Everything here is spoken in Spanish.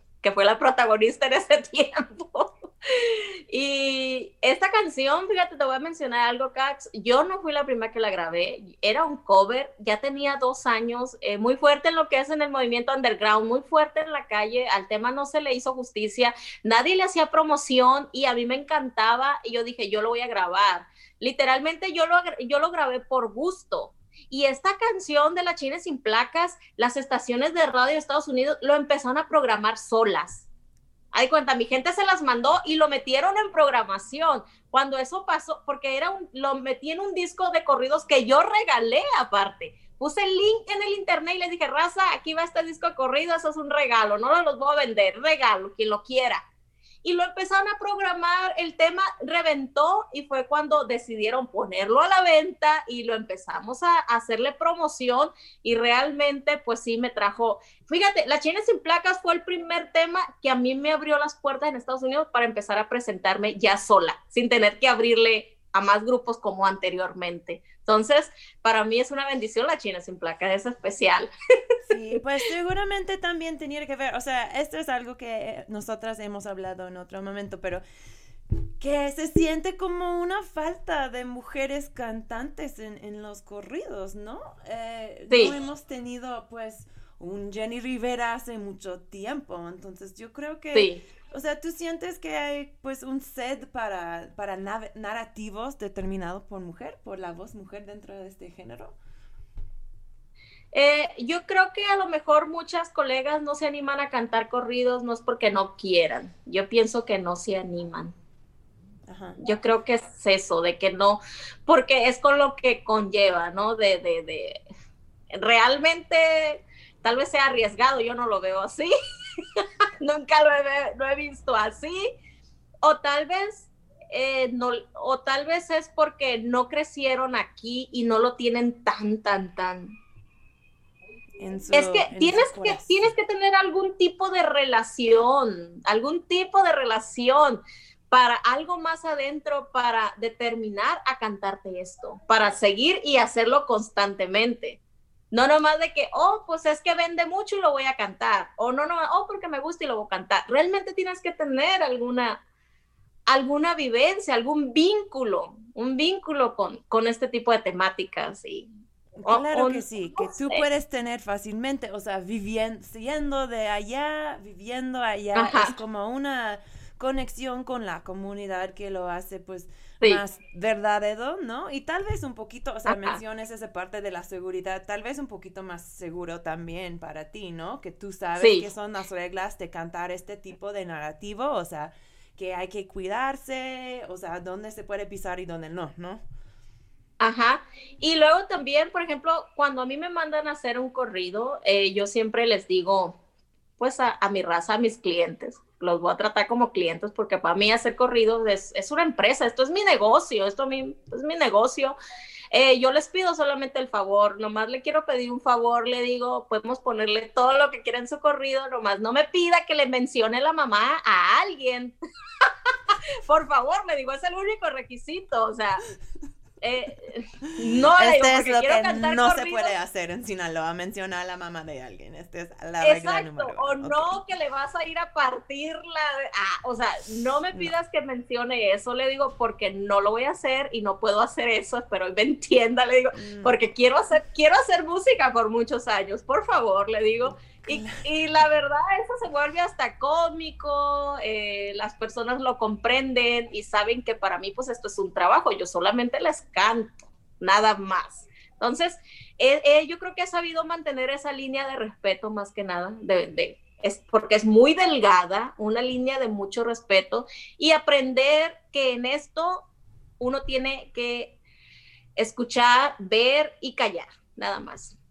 que fue la protagonista en ese tiempo. Y esta canción, fíjate, te voy a mencionar algo, Cax. Yo no fui la primera que la grabé, era un cover, ya tenía dos años, eh, muy fuerte en lo que es en el movimiento underground, muy fuerte en la calle. Al tema no se le hizo justicia, nadie le hacía promoción y a mí me encantaba. Y yo dije, yo lo voy a grabar. Literalmente yo lo, yo lo grabé por gusto. Y esta canción de La China sin placas, las estaciones de radio de Estados Unidos lo empezaron a programar solas Ay, cuenta, mi gente se las mandó y lo metieron en programación. Cuando eso pasó, porque era un, lo metí en un disco de corridos que yo regalé aparte. Puse el link en el internet y les dije, raza, aquí va este disco de corridos, eso es un regalo, no los voy a vender, regalo, quien lo quiera y lo empezaron a programar, el tema reventó y fue cuando decidieron ponerlo a la venta y lo empezamos a, hacerle promoción y realmente pues sí me trajo, fíjate, La China sin placas fue el primer tema que a mí me abrió las puertas en Estados Unidos para empezar a presentarme ya sola, sin tener que abrirle a más grupos como anteriormente. Entonces, para mí es una bendición la China sin placa, es especial. Sí, pues seguramente también tenía que ver, o sea, esto es algo que nosotras hemos hablado en otro momento, pero que se siente como una falta de mujeres cantantes en, los corridos, ¿no? Eh, No hemos tenido, pues, un Jenny Rivera hace mucho tiempo, entonces yo creo que... Sí o sea, ¿tú sientes que hay pues un set para, para narrativos determinados por mujer, por la voz mujer dentro de este género? Eh, yo creo que a lo mejor muchas colegas no se animan a cantar corridos, no es porque no quieran, yo pienso que no se animan. Yo creo que es eso, de que no, porque es con lo que conlleva, ¿no? De, de, de, realmente, tal vez sea arriesgado, yo no lo veo así, nunca lo he, visto así, o tal vez eh, no, o tal vez es porque no crecieron aquí y no lo tienen tan, tan, tan. Es que tienes que tienes que tener algún tipo de relación, algún tipo de relación para algo más adentro para determinar a cantarte esto, para seguir y hacerlo constantemente. No nomás de que, oh, pues es que vende mucho y lo voy a cantar. O no, no, oh, porque me gusta y lo voy a cantar. Realmente tienes que tener alguna, alguna vivencia, algún vínculo, un vínculo con, con este tipo de temáticas. Y, claro que sí, que tú puedes tener fácilmente, o sea, viviendo, siendo de allá, viviendo allá, es como una conexión con la comunidad que lo hace pues más verdadero, ¿no? Y tal vez un poquito, o sea, menciones esa parte de la seguridad, tal vez un poquito más seguro también para ti, ¿no? Que tú sabes que son las reglas de cantar este tipo de narrativo, o sea, que hay que cuidarse, o sea, dónde se puede pisar y dónde no, ¿no? Ajá. Y luego también, por ejemplo, cuando a mí me mandan a hacer un corrido, eh, yo siempre les digo, pues a, mi raza, a mis clientes, los voy a tratar como clientes porque para mí hacer corridos es, una empresa, esto es mi negocio, esto es mi negocio. Eh, yo les pido solamente el favor, nomás le quiero pedir un favor, le digo, podemos ponerle todo lo que quiera en su corrido, nomás no me pida que le mencione la mamá a alguien. Por favor, le digo, es el único requisito, o sea, eh, no este es lo que no se puede hacer en Sinaloa, mencionar a la mamá de alguien. Es la regla Exacto, o no que le vas a ir a partir la... Ah, o sea, no me pidas que mencione eso, le digo, porque no lo voy a hacer y no puedo hacer eso, pero me entienda, le digo, mm. porque quiero hacer, quiero hacer música por muchos años, por favor, le digo. Y, la verdad, eso se vuelve hasta cómico, eh, las personas lo comprenden y saben que para mí, pues esto es un trabajo, yo solamente les canto, nada más. Entonces, eh, eh, yo creo que he sabido mantener esa línea de respeto más que nada, de, es porque es muy delgada, una línea de mucho respeto y aprender que en esto uno tiene que escuchar, ver y callar, nada más.